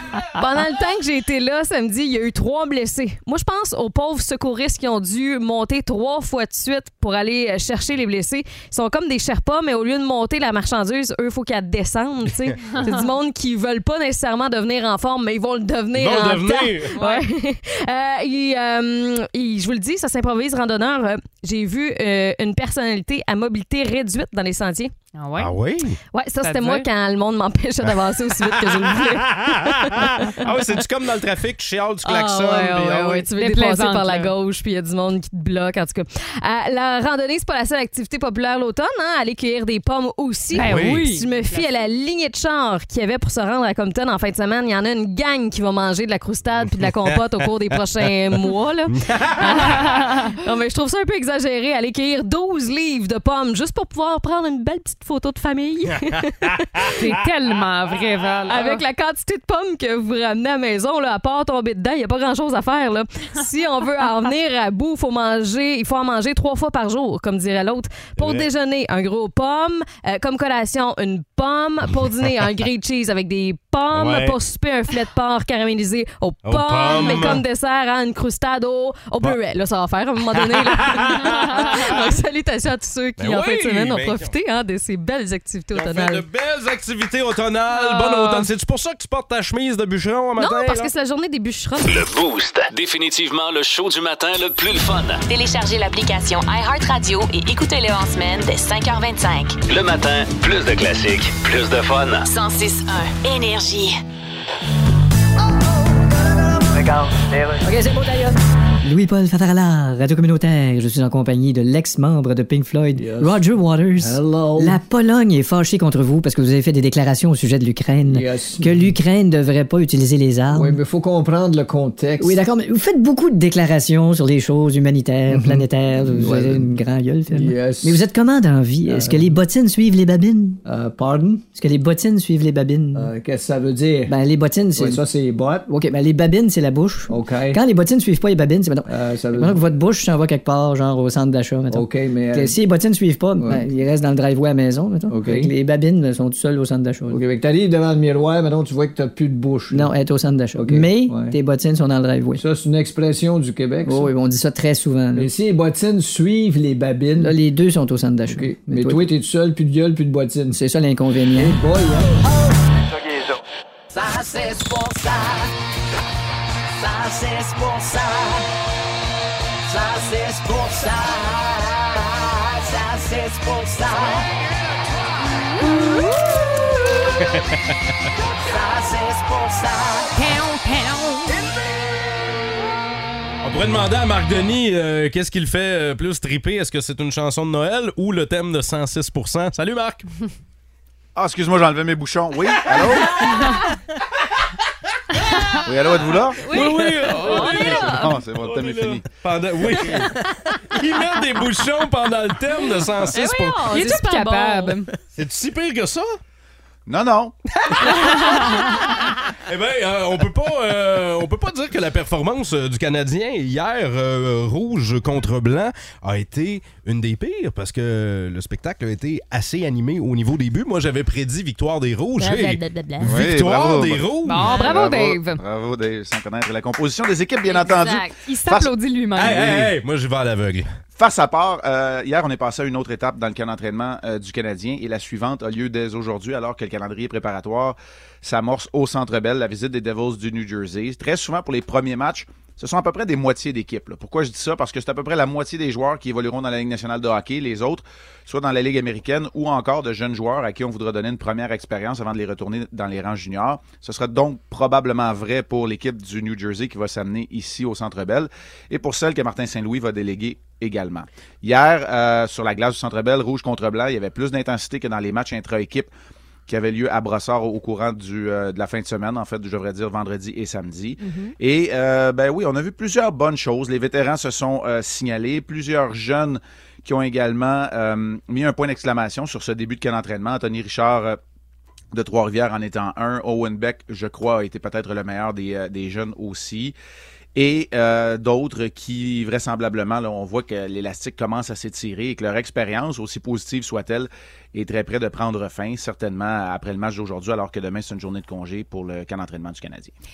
Pendant le temps que j'ai été là, samedi, il y a eu trois blessés. Moi, je pense aux pauvres secouristes qui ont dû monter trois fois de suite pour aller euh, chercher les blessés. Ils sont comme des Sherpas, mais au lieu de monter la marchandise, eux, il faut qu'elle descende. tu sais. C'est du monde qui veulent pas nécessairement devenir en forme, mais ils vont le devenir Ils vont en le devenir. temps. Ouais. Euh, il, euh, il- je vous le dis, ça s'improvise randonneur. Euh, J'ai vu euh, une personnalité à mobilité réduite dans les sentiers. Ah ouais? Ah oui? Ouais, ça, c'était C'est-à-dire? moi quand le monde m'empêchait d'avancer aussi vite que je le voulais. ah oui, c'est-tu comme dans le trafic, tu chiales, tu klaxonnes? Ah ouais, puis- ouais, ah ouais, oui. Tu veux dépasser par la gauche, puis il y a du monde qui te bloque, en tout cas. Euh, la randonnée, c'est pas la seule activité populaire l'automne. Hein? Aller cueillir des pommes aussi. Ben Oui. oui. Si je me fie à la lignée de chars qu'il y avait pour se rendre à Compton en fin de semaine, il y en a une gang qui va manger de la croustade puis de la compote au cours des prochains mois. Là. non, mais je trouve ça un peu exagéré. Aller cueillir 12 livres de pommes juste pour pouvoir prendre une belle petite photo de famille. C'est tellement vrai, Val. Ah. Avec la quantité de pommes que vous ramenez à la maison, là, à part tomber dedans, il n'y a pas grand-chose à faire. Là. Si on veut en venir à bout, faut manger, il faut en manger trois fois par jour, comme dirait l'autre. Pour Vrai. déjeuner, un gros pomme. Euh, comme collation, une pomme. Pour dîner, un grilled cheese avec des pommes. Ouais. Pour souper, un filet de porc caramélisé aux Aux pommes. pommes. Et comme dessert, hein, une croustade au, au beurre. Là, ça va faire à un moment donné. là. Donc, salutations à tous ceux qui, Ben en fin de oui, semaine, ont ben, profité hein, de ces belles activités On fait de automnales. belles activités automnales. Ah. Bon automne. C'est-tu pour ça que tu portes ta chemise de bûcheron un Non, matin? parce là? que c'est la journée des bûcherons. Le Boost. Définitivement le show du matin le plus le fun. Téléchargez l'application iHeartRadio et écoutez-le en semaine dès 5h25. Le matin, plus de classiques, plus de fun. 106.1 Énergie. OK, c'est bon, d'ailleurs. Louis-Paul Favarala, radio communautaire. Je suis en compagnie de l'ex-membre de Pink Floyd, Roger Waters. Hello. La Pologne est fâchée contre vous parce que vous avez fait des déclarations au sujet de l'Ukraine. Yes. Que l'Ukraine ne devrait pas utiliser les armes. Oui, mais faut comprendre le contexte. Oui, d'accord, mais vous faites beaucoup de déclarations sur les choses humanitaires, Mhm. planétaires. Vous Ouais. avez une grande gueule, finalement. Yes. Euh, Mais vous êtes comment dans la vie? Est-ce que les bottines suivent les babines? pardon? Est-ce que les bottines suivent les babines? Euh, Qu'est-ce que ça veut dire? Ben, les bottines, c'est... Ouais, ça, c'est les bottes. OK, ben les babines, c'est la bouche. OK. Euh, Quand les bottines suivent pas les babines, c'est maintenant. ça veut- que votre bouche s'en va quelque part, genre au centre d'achat, mettons. OK, mais... Que euh, si les bottines suivent pas, ben, Ouais. ils restent dans le driveway à la maison, mettons. OK. Fait que les babines elles sont tout seules au centre d'achat. OK, fait que t'arrives devant le miroir, maintenant tu vois que t'as plus de bouche. Non, elle est au centre d'achat. OK, Mais ouais. tes bottines sont dans le driveway. Ça, c'est une expression du Québec. ça. Oh, oui, on dit ça très souvent. là. Mais si les bottines suivent les babines... Là, les deux sont au centre d'achat. Mais, toi, t'es tout seul, plus de gueule, plus de bottines. C'est ça l'inconvénient. Ça, c'est pour ça. Ça, c'est pour ça. Ça, c'est pour ça. Ça, c'est pour ça. Ça, c'est pour ça. On pourrait demander à Marc Denis euh, qu'est-ce qu'il fait euh, plus triper. Est-ce que c'est une chanson de Noël ou le thème de 106 Salut Marc! Ah, excuse-moi, j'ai enlevé mes bouchons. Oui, allô? oui, allô, êtes-vous là? Oui, Ben oui, on est là. Non, Ah, c'est bon, le thème est fini. Pendant... Oui! Il met des bouchons pendant le thème de 106 Ben voyons, Il est c'est tout super capable. bon. C'est-tu si pire que ça? Non, non. Eh bien, on peut pas, euh, on peut pas dire que la performance euh, du Canadien hier, euh, rouge contre blanc, a été une des pires parce que le spectacle a été assez animé au niveau des buts. Moi, j'avais prédit victoire des rouges. Hey, Blablabla. victoire Oui, bravo. des rouges. Bon, bravo, Dave. Bravo, Dave, sans connaître la composition des équipes, bien entendu. Il s'applaudit lui-même. Hey, hey, hey, moi, j'y vais à l'aveugle. Face à part, euh, hier, on est passé à une autre étape dans le camp d'entraînement euh, du Canadien et la suivante a lieu dès aujourd'hui, alors que le calendrier préparatoire s'amorce au Centre Bell, la visite des Devils du New Jersey. Très souvent, pour les premiers matchs, ce sont à peu près des moitiés d'équipes. là. Pourquoi je dis ça? Parce que c'est à peu près la moitié des joueurs qui évolueront dans la Ligue nationale de hockey, les autres, soit dans la Ligue américaine ou encore de jeunes joueurs à qui on voudra donner une première expérience avant de les retourner dans les rangs juniors. Ce sera donc probablement vrai pour l'équipe du New Jersey qui va s'amener ici au Centre Bell et pour celle que Martin Saint-Louis va déléguer également. Hier, euh, sur la glace du Centre Bell, rouge contre blanc, il y avait plus d'intensité que dans les matchs intra-équipes qui avaient lieu à Brossard au, au courant du, euh, de la fin de semaine, en fait, je devrais dire vendredi et samedi. Mhm. Et euh, ben oui, on a vu plusieurs bonnes choses. Les vétérans se sont euh, signalés, plusieurs jeunes qui ont également euh, mis un point d'exclamation sur ce début de camp d'entraînement. Anthony Richard euh, de Trois-Rivières en étant un. Owen Beck, je crois, a été peut-être le meilleur des, euh, des jeunes aussi. Et euh, d'autres qui, vraisemblablement, là, on voit que l'élastique commence à s'étirer et que leur expérience, aussi positive soit-elle, est très près de prendre fin, certainement après le match d'aujourd'hui, alors que demain, c'est une journée de congé pour le camp d'entraînement du Canadien.